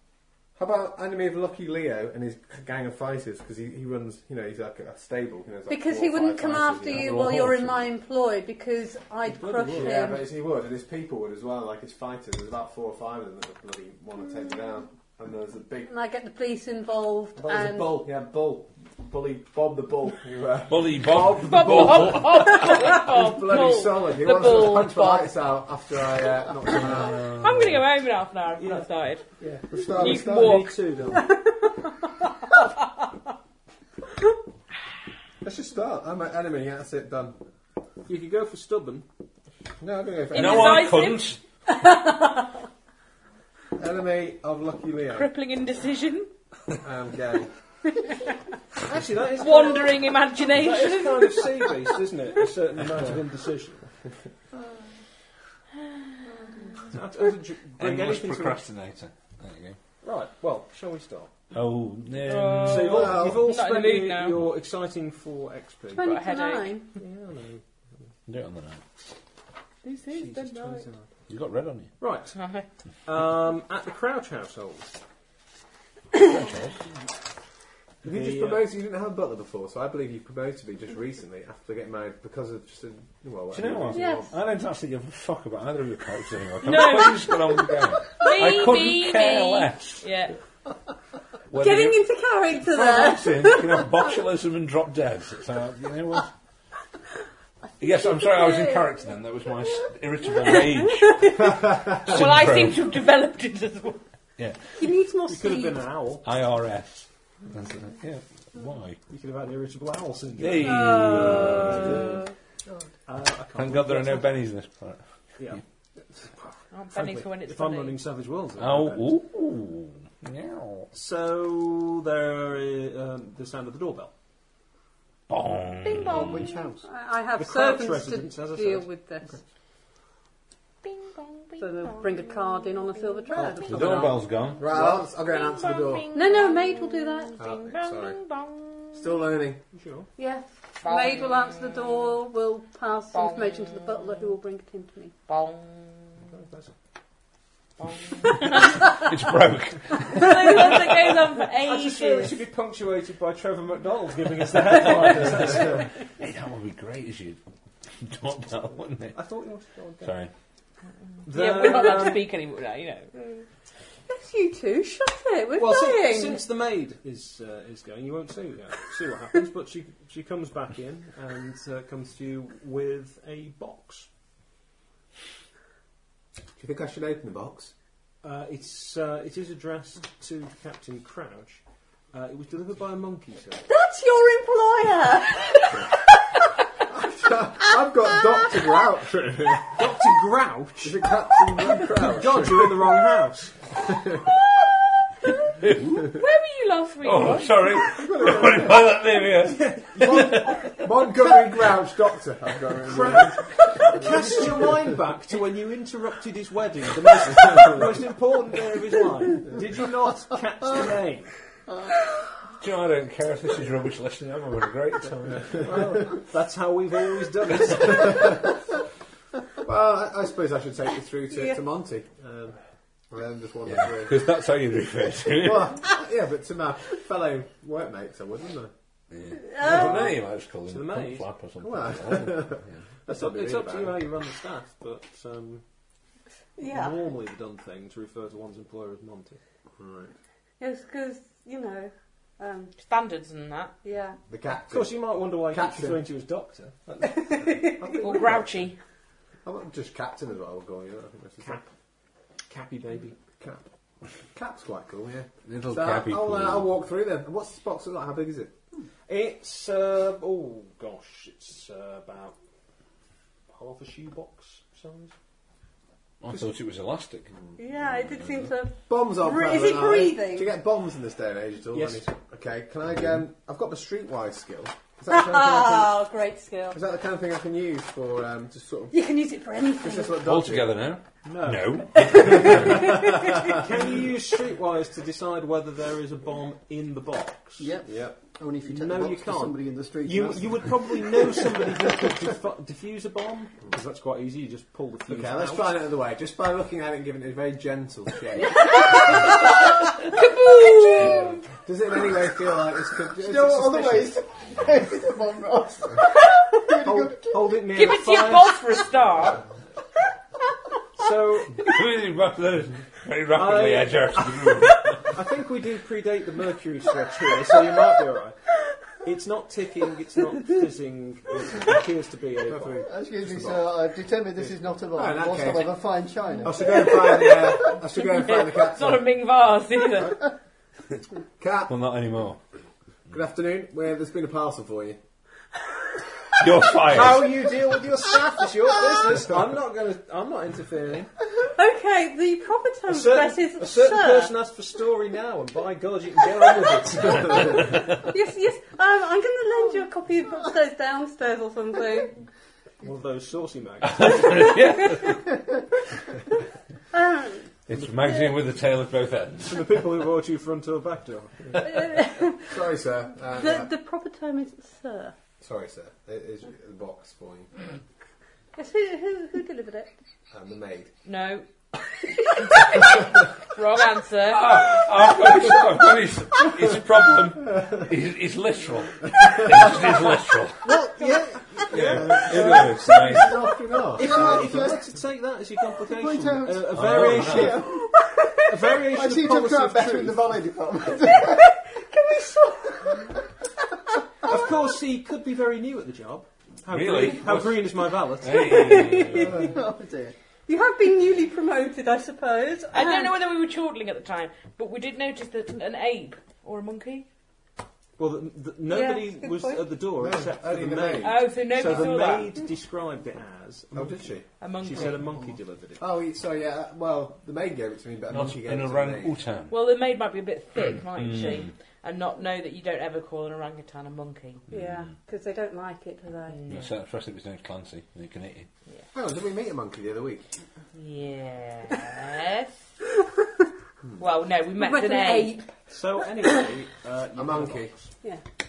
How about anime of Lucky Leo and his gang of fighters? Because he, he runs, you know, he's like a stable. You know, it's like Because four he or wouldn't five come fighters, after know. you They're while all you're in horses. my employ because I'd crush him. Yeah, but it's, he would, and his people would as well. Like his fighters, there's about four or five of them that would bloody want to take him down. And there's a big. and I get the police involved. Well, there's a and bull. Yeah, bull. Bully Bob the bull. Who, uh, Bully Bob. Bob, Bob, Bob, He's Bob, bloody Bob. solid. He The wants to bull, punch my Bob. lights out after I uh, knocked him Oh. out. I'm going to go home in half an hour. I've not started. Yeah. We'll start- You we'll can start. walk. Me too, Dylan. Let's just start. I'm an enemy. That's it. Done. you could go for stubborn. No, I'm going to go for Indecisive, No, I couldn't. enemy of Lucky Leo. crippling indecision, I'm gay. Actually, that is wandering That imagination. is kind of sea based, isn't it? A certain amount of indecision. That doesn't ju- bring Endless anything to it. procrastinator. There you go. Right, well, shall we start? Oh, no. Oh, So you've all, you've all Not in the spent mood now. your exciting 4 XP. Got a 20 to headache. 9. Do it on the night. This is the Jesus, night. 29. You got red on you. Right, Right. um, at the Crouch household. Have you just The, uh, promoted? You didn't have a butler before, so I believe you promoted me just recently after getting married because of just a, well. Do you know whatever what? reason. Yes. I don't actually give a fuck about either of your characters anymore. No. I'm just get on with the game. I Me, couldn't me, care me. less. Yeah. Whether Getting you- into character there. Boxing, you know, botulism and drop dead. So, you know what? Yes, I'm sorry, I was in character then. That was my s- irritable rage. Well, I Syndrome. seem to have developed it as well. Yeah, He needs more You could have sleep. been an owl. IRS. That's it. Yeah, why? You could have had irritable owl syndrome. Hey. Uh, I can't Thank God there are no believe bennies in this planet. that's- Yeah. I'm planning for when it's if I'm sunny. running Savage Worlds. I'll Oh, have that. ooh. Meow. So there, is, uh, um, the sound of the doorbell. Bong. Bing bong. Which house? I I have The Crouch servants residence, as I to deal said. with this. Bing bong, bing So they'll bong, bring a bing card in on a silver tray. The doorbell's gone. Right, I'll, I'll go and answer the bong, door. bing No, no, a bong, maid will do that. Oh, bing bong, sorry. bing bong. Still learning. Sure. Yes. The maid will answer the door, will pass some information to the butler who will bring it in to me. Bong, That's it. bong. It's broke. that goes on for I just feel it ages. should be punctuated by Trevor McDonald giving us the headlines. That's good. Hey, that would be great as you doorbell, wouldn't it? I thought you wanted to go on Sorry. Yeah, we're not allowed to speak anymore now, you know. Yes, you two, shut it, we're Well, playing. since, since the maid is uh, is going, you won't see you know, see what happens. But she she comes back in and uh, comes to you with a box. Do you think I should open the box? Uh, it's uh, it is addressed to Captain Crouch. Uh, it was delivered by a monkey, sir. That's your employer! I've got Doctor Grouch. Doctor Grouch. Is it Captain Grouch? God, you're in the wrong house. Where were you last week? Oh, Ross? sorry. What did I that name here? Montgomery Grouch, Doctor. I've got it written. Cast your mind back to when you interrupted his wedding, the most, most important day of his life. Did you not catch the name? Do you know, I don't care if this is rubbish listening. I'm having a great time. That's how we've always done it. Well, I, I suppose I should take you through to, to Monty. Um, and then just wander through. Because that's how you refer to it. Well, uh, yeah, but to my fellow workmates, I wouldn't. I? I don't know, you might just call oh. the him maid. Pump Flap or something. It's up, it's up to you how you run the staff, but um, yeah. normally the done thing to refer to one's employer as Monty. Yes, because, you know, um, Standards and that. yeah. The Of captain. course, you might wonder why he keeps Captain. referring to you as Doctor. Or grouchy. I'm just captain as well. We're going. I think that's just Cap. Cappy baby. cap. Cap's quite cool. Yeah. Little So cappy I'll, uh, pool. I'll walk through then. And What's this box look like? How big is it? It's, uh, oh gosh, it's uh, about half a shoebox size. I thought it was elastic. Yeah, it did seem to. Bombs are. Bre- is prevalent, it aren't they? breathing? Do you get bombs in this day and age at all? Yes. Any- Okay. Can I? Um, I've got the streetwise skill. Is that, the kind of thing I Oh, Ah, great skill. can, is that the kind of thing I can use for um, just sort of? You can use it for Just anything. this little All dodgy- together now. No. Can you use Streetwise to decide whether there is a bomb in the box? Yep. Yep. Only if you take No, the box you to can't. somebody in the street. You, and ask you them. would probably know somebody who could defu- defuse a bomb because that's quite easy. You just pull the fuse. Okay, let's out. try it another way. Just by looking at it and giving it a very gentle shake. Does it in any way feel like this could... is it No, other suspicious? ways. Come on, Ross. Hold, hold it near Give the it to your fire. boss for a start. So Very rapidly, very rapidly I- edge out of the room. I think we do predate the mercury stretch here, so you might be alright. It's not ticking, it's not fizzing, it appears to be a bomb. Excuse me, sir. I've determined this is not a Oh, in bomb. that Whilst case- I'll have a fine china. I should go and find the, uh, I should go and find the cat. It's not a Ming vase either. Cat, Well, not anymore. good afternoon. Well, there's been a parcel for you. You're How fired. you deal with your staff is your business. I'm not going to. I'm not interfering. Okay, the proper term A for that certain, is a certain sir. person asked for story now, and by God, you can get on with it. Yes, yes. Um, I'm going to lend Oh. you a copy of upstairs, downstairs, or something. One of those saucy mags. Um, It's a magazine with a tail at both ends. From the people who brought you front or back door. Sorry, sir. Uh, the, yeah. the proper term is sir. Sorry, sir. It is the box for you. Yes, who, who, who delivered it? And um, the maid. No. Wrong answer. I've got his- I've got his- It's a problem. It's, it's literal. It's, it's literal. Yeah. It is. Nice. If Oh, you, if you like to take that as your complication, a, a variation, of- Oh, a variation I of seem to have policy tried of better in truth. the valet department. Of course, he could be very new at the job. How Really? Green, how green is my valet? Hey. oh dear. You have been newly promoted, I suppose. I don't know whether we were chortling at the time, but we did notice that an ape or a monkey. Well, th th nobody Yeah, good was point. at the door No, except for only the the maid. maid. Oh, so nobody So the saw maid that. described it as. Oh, did she? A monkey. She said a monkey delivered it. Oh, he- sorry, yeah. that- Well, the maid gave it to me, but Not she gave an it to the maid. orangutan. Well, the maid might be a bit thick, mightn't she? Hmm. And not know that you don't ever call an orangutan a monkey. Yeah, because they don't like it, do Mm. they? That's that first if his name's Clancy, and it can eat you. Hang on, did Oh, we meet a monkey the other week? Yes. well, no, we met Like an an ape. So anyway, uh, A monkey. Yeah.